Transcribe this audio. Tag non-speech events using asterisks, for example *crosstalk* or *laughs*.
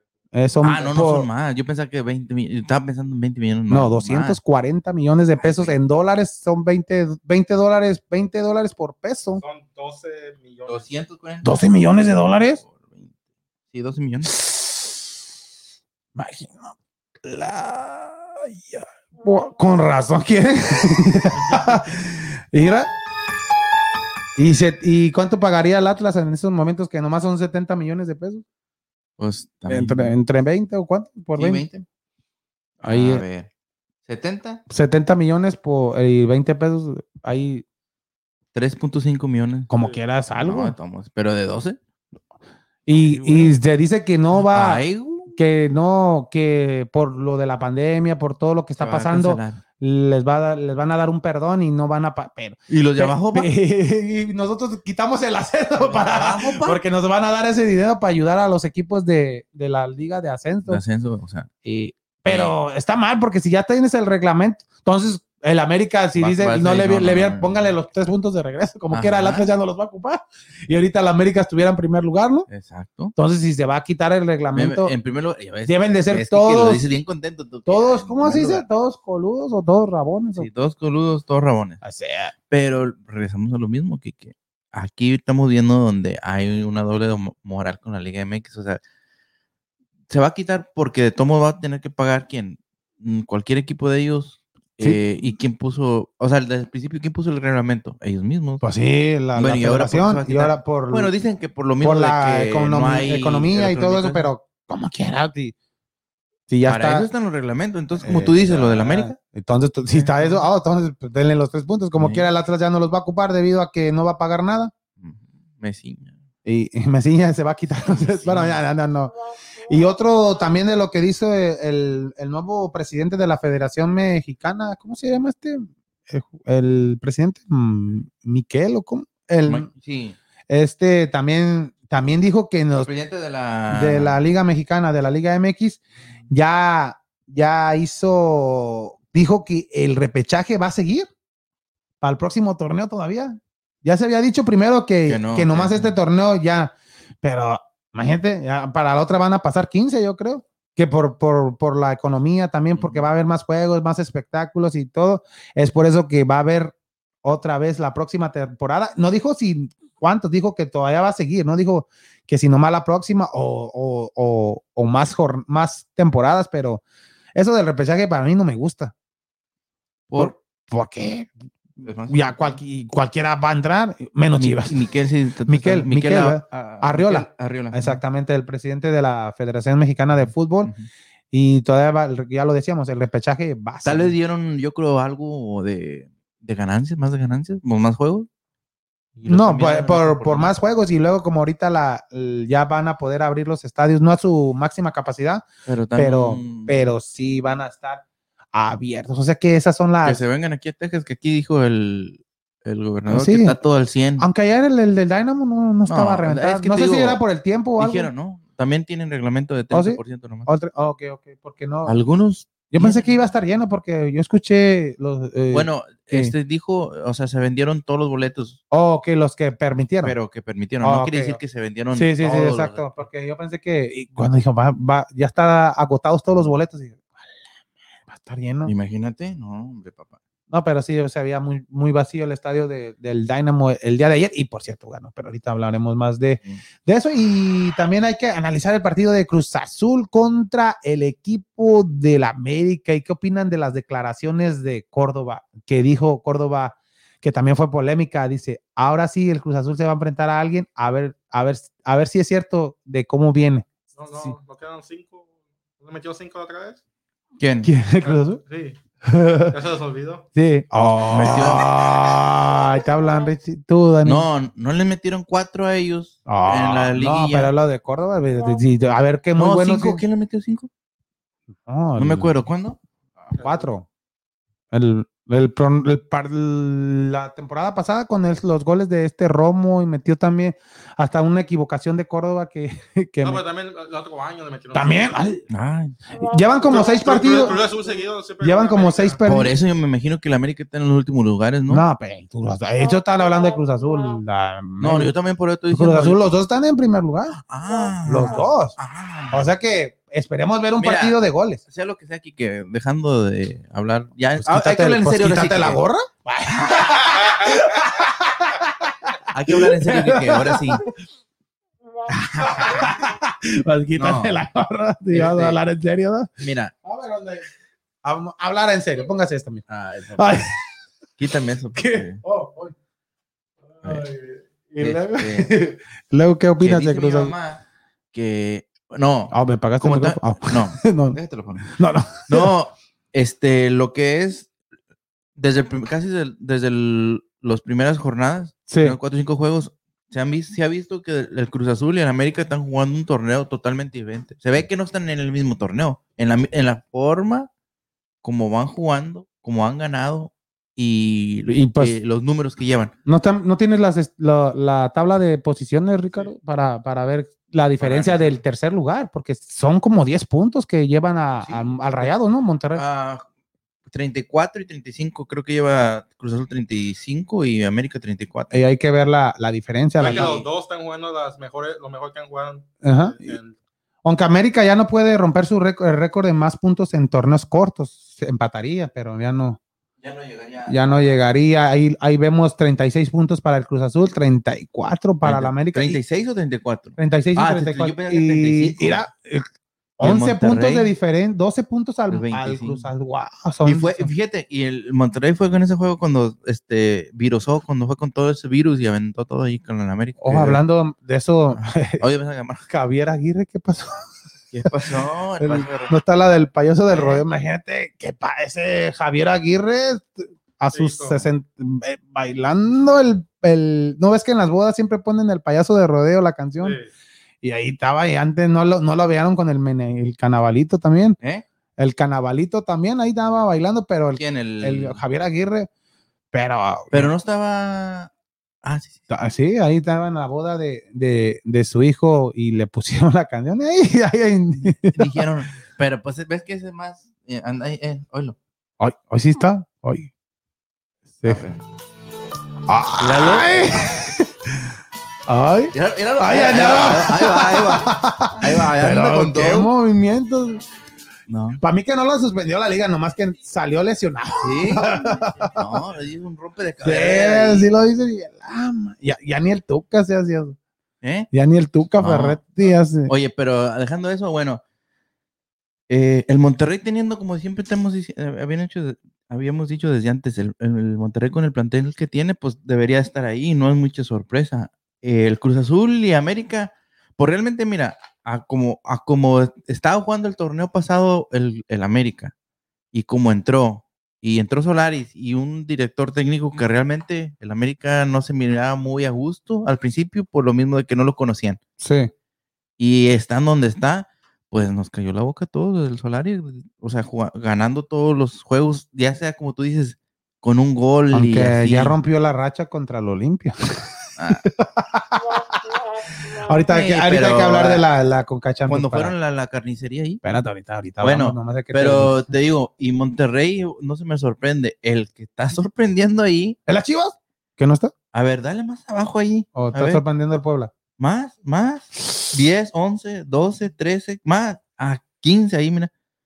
Eh, son Ah, no, no por- son más. Yo pensaba que 20 millones. Estaba pensando en 20 millones. No, más. 240 millones de pesos en dólares son 20, 20 dólares, 20 dólares por peso. Son 12 millones. 240. 12 millones de dólares. Por 20. Sí, 12 millones. Imagino. La- ya. Bu- Con razón, ¿quién? *laughs* Mira. ¿Y, se- ¿Y cuánto pagaría el Atlas en estos momentos que nomás son 70 millones de pesos? Pues también. ¿Entre, entre 20 o cuánto? Por Sí, 20. 20. Ahí, A eh, ver. 70, 70 millones por y 20 pesos. Ahí, 3.5 millones. como Sí. quieras, algo. No, estamos- pero de 12. y, sí, y güey. se dice que no va. Ay, güey, que no, que por lo de la pandemia, por todo lo que se está va a pasando, cancelar. les, va a dar- les van a dar un perdón y no van a... pa- Pero, Y los de abajo, pa? *laughs* y nosotros quitamos el ascenso para... Porque nos van a dar ese dinero para ayudar a los equipos de, de la liga de ascenso. De ascenso, o sea, Y- pero está mal porque si ya tienes el reglamento, entonces El América, si Va- dice, va a no ser- le, no, vi- le no, vi- no. póngale los tres puntos de regreso, como Ajá. quiera, el Atlas ya no los va a ocupar. Y ahorita el América estuviera en primer lugar, ¿no? Exacto. Entonces, si se va a quitar el reglamento, En primer lugar, ya ves, deben de Em, es ser que quien lo todos, dice bien contento. tú, todos, en ¿cómo se primer dice? lugar. Todos coludos o todos rabones. o- Sí, todos coludos, todos rabones. O sea, Pero regresamos a lo mismo, que Aquí estamos viendo donde hay una doble dom- moral con la Liga MX. O sea, se va a quitar porque de tomo va a tener que pagar quien, mm, cualquier equipo de ellos. Sí. eh, y quien puso, o sea, desde el principio, ¿quién puso el reglamento? Ellos mismos. Pues sí, la, Bueno, la y ahora por federación, eso va a y quitar. ahora por, bueno, dicen que por lo mismo por de la que econom- no hay economía y todo eso, electronización. pero como quiera, si, si ya Para está. eso están los reglamentos. Entonces, como tú dices, lo del Ah, América. Entonces, tú- si está eso, ah, entonces pues, denle los tres puntos. Como Sí. quiera, el Atlas ya no los va a ocupar debido a que no va a pagar nada. mm, Messi. Y, y Messi se va a quitar. *laughs* Entonces, bueno, ya, ya, no, no. Y otro también de lo que dice el, el nuevo presidente de la Federación Mexicana, ¿cómo se llama este? El, el presidente mm, Miquel o cómo? El, Sí. este también, también dijo que El nos presidente de la. de la Liga Mexicana, de la Liga MX, ya, ya hizo, dijo que el repechaje va a seguir para el próximo torneo todavía. Ya se había dicho primero que, Que que, no, nomás que- este torneo ya, pero imagínate, ya para la otra van a pasar 15, yo creo. Que por, por, por la economía también, porque Ujú. va a haber más juegos, más espectáculos y todo. Es por eso que va a haber otra vez la próxima temporada. No dijo si cuántos, dijo que todavía va a seguir, no dijo que si nomás la próxima o, o, o, o más, jor- más temporadas, pero eso del repechaje para mí no me gusta, Por. porque es más- ya cualqui- cualquiera va a entrar, menos Mi- Chivas. Miquel, sí, t- t- Miquel, Miquel Miquel, a- ¿verdad? a- Arriola. Miquel Arriola. Exactamente, el presidente de la Federación Mexicana de Fútbol, Ujú. y todavía va- ya lo decíamos, el repechaje va a Tal vez seguir. dieron, yo creo, algo de, de ganancias, más de ganancias, o más juegos. Y los No, cambiaron por, a por- otro por más juegos y luego como ahorita la, el- ya van a poder abrir los estadios, no a su máxima capacidad, Pero, tan- pero, pero sí van a estar abiertos. O sea que esas son Que las... se vengan aquí a Texas, que aquí dijo el, el gobernador Sí. Ah, que está todo al 100. Aunque ayer el, el del Dynamo no, no estaba eh, No, a reventar. es que no te sé si digo, era por el tiempo o algo. Dijeron, ¿no? También tienen reglamento de ¿Oh, sí? 30% nomás. Otra- ah, ok, ok, porque no. Algunos, Yo pensé que iba a estar lleno porque yo escuché los. eh, bueno, sí. este dijo, o sea, se vendieron todos los boletos, oh, que los que permitieron. pero que permitieron. Ah, no quiere ok, decir ok. que se vendieron sí, sí, sí, todos los- exacto. Porque yo pensé que y cuando dijo, va, va, ya está agotados todos los boletos. dije, "A la madre, va a estar lleno. Imagínate, no, hombre, papá. No, pero sí, o sea, había muy, muy vacío el estadio de- del Dynamo el día de ayer y por cierto ganó, pero ahorita hablaremos más de, Sí. de eso y también hay que analizar el partido de Cruz Azul contra el equipo del América y qué opinan de las declaraciones de Córdoba, que dijo Córdoba que también fue polémica, dice, ahora sí el Cruz Azul se va a enfrentar a alguien, a ver, a ver, a ver si es cierto de cómo viene. *laughs* No, no, Sí. no quedaron cinco. ¿No metió cinco la otra vez? ¿Quién? ¿Quién es el Cruz Azul? *laughs* Sí, ya se los olvidó. Sí. metió- Ay, te hablan, Richie. Tú, Dani. Ah. No, no le metieron cuatro a ellos en Ah, la no, liguilla. pero lo de Córdoba, ve- de- sí, de- a ver qué muy No, bueno. cinco, sí- ¿Quién le metió cinco? No, No me el- acuerdo. ¿Cuándo? Cuatro. El, el pro- el par- la temporada pasada con el- los goles de este Romo y metió también hasta una equivocación de Córdoba que, *laughs* que No, me- pero también el otro año le metieron. también cinco. ay, Ay, llevan como seis Cruz- Cruz- partidos, Cruz Azul seguido siempre llevan gana como América. seis por partidos. eso yo me imagino que el América está en los últimos lugares, ¿no? No, pero Cruz Azul- ellos están hablando de Cruz Azul. la- No, yo también por eso estoy Cruz diciendo. Azul, los dos están en primer lugar. Ah, Los dos. ah. O sea que esperemos ver un Mira, partido de goles. sea lo que sea, que dejando de hablar. Ya, Pues ah, hay que quítate, hablar en pues serio. ahora sí, quítate la Quique. gorra. Hay que hablar en serio, Quique, ahora *laughs* sí. Pues quítate No. la gorra, si vas Este- a hablar en serio, ¿no? Mira. Vamos a hablar en serio, póngase esta mira. ah, eso. Ay, Quítame eso. ¿qué? porque- Oh, oh. A ver. Ay, y luego, Este, *laughs* luego, ¿qué que opinas de dice mi Cruz Azul? mamá que no, Ah, me pagaste como el ta- micrófono? no, Ah, *laughs* no, déjate lo pongo. no, no. No, este, lo que es desde el prim- casi del- desde el- los primeras jornadas, Sí, primeros cuatro o cinco juegos, se han visto, se ha visto que el Cruz Azul y el América están jugando un torneo totalmente diferente. Se ve que no están en el mismo torneo, en la, mi- en la forma como van jugando, como han ganado y, Y pues- eh, los números que llevan. ¿No, tam- no tienes las est- la, la tabla de posiciones, Ricardo, para, para ver la diferencia del tercer lugar, porque son como 10 puntos que llevan a, Sí. a- al rayado, ¿no? Monterrey. Ah, 34 y 35, creo que lleva Cruz Azul 35 y América 34. Y hay que ver la, la diferencia. Creo que la- los dos están jugando las mejores, lo mejor que han jugado. Ajá. en- Aunque América ya no puede romper su récord, el récord de más puntos en torneos cortos, se empataría, pero ya no, Ya no llegaría. ya no llegaría. Ahí, ahí vemos 36 puntos para el Cruz Azul, 34 para la América. y 36 o 34. 36 Ah, y sí, sí, 34. yo pensaba que y 35. mira, eh, Y el 11 puntos de Monterrey. diferencia, 12 puntos al, El al 25. Cruz Azul. Guau, son- y fue, fíjate, y el Monterrey fue con ese juego cuando este virusó, cuando fue con todo ese virus y aventó todo ahí con el América. Oh, hablando de eso, Oye, me vas a llamar. Javier Aguirre, ¿qué pasó? *laughs* ¿Qué pasó? El- no está la del payaso del rodeo. Imagínate que parece Javier Aguirre a sus Hijo. 60 eh, bailando el, el- No ves que en las bodas siempre ponen el payaso de rodeo la canción. Sí. Y ahí estaba, y antes no lo, no lo vearon con el, mene- el canabalito también. ¿Eh? El canabalito también ahí estaba bailando, pero el, ¿Quién? El, el Javier Aguirre, pero Pero no estaba. Ah, sí, sí. Ah, Sí, ahí estaba en la boda de, de- de su hijo y le pusieron la canción. *laughs* Ay, ay, ay. Dijeron. *laughs* Pero pues ves que ese es más. eh, anda ahí, eh, oílo. Ay, hoy sí está. Hoy. Sí. Ay. Ay. Míralo, míralo. Ay, Ahí ay, va, ahí va, ahí va. Ahí va, ahí va, anda Pero con qué todo. movimientos. No. Para mí que no lo suspendió la liga, nomás que salió lesionado. Sí. No, es un rompe de Sí, cabeza. Eh, sí lo dice. y el ama. Ya, ya ni el Tuca se hacía. eso. ¿Eh? Ya ni el Tuca No. Ferretti hace. Oye, pero dejando eso, bueno, eh, el Monterrey teniendo, como siempre te hemos dici- eh, habían hecho de- habíamos dicho desde antes, el, el Monterrey con el plantel que tiene, pues debería estar ahí, no es mucha sorpresa. Eh, el Cruz Azul y América, pues realmente, mira, a como, a como estaba jugando el torneo pasado el, el América, y como entró, y entró Solaris, y un director técnico que realmente el América no se miraba muy a gusto al principio, por lo mismo de que no lo conocían Sí. y están donde está, pues nos cayó la boca a todos el Solari, o sea, jua- ganando todos los juegos, ya sea como tú dices, con un gol y Aunque así. ya rompió la racha contra el Olimpia. Ah, *laughs* Ahorita, hay que, Sí, ahorita hay pero, que hablar de ah, la, la Conca Champions cuando para- fueron a la, la carnicería ahí. Espérate, ahorita, ahorita. Bueno, hablamos nomás de que te- *laughs* Pero te digo, y Monterrey no se me sorprende, el que está sorprendiendo ahí, ¿Es la Chivas? ¿Que no está? a ver, dale más abajo ahí, ¿O a está ver, sorprendiendo el Puebla? más, más, 10, 11, 12, 13, más, a 15 ahí, mira.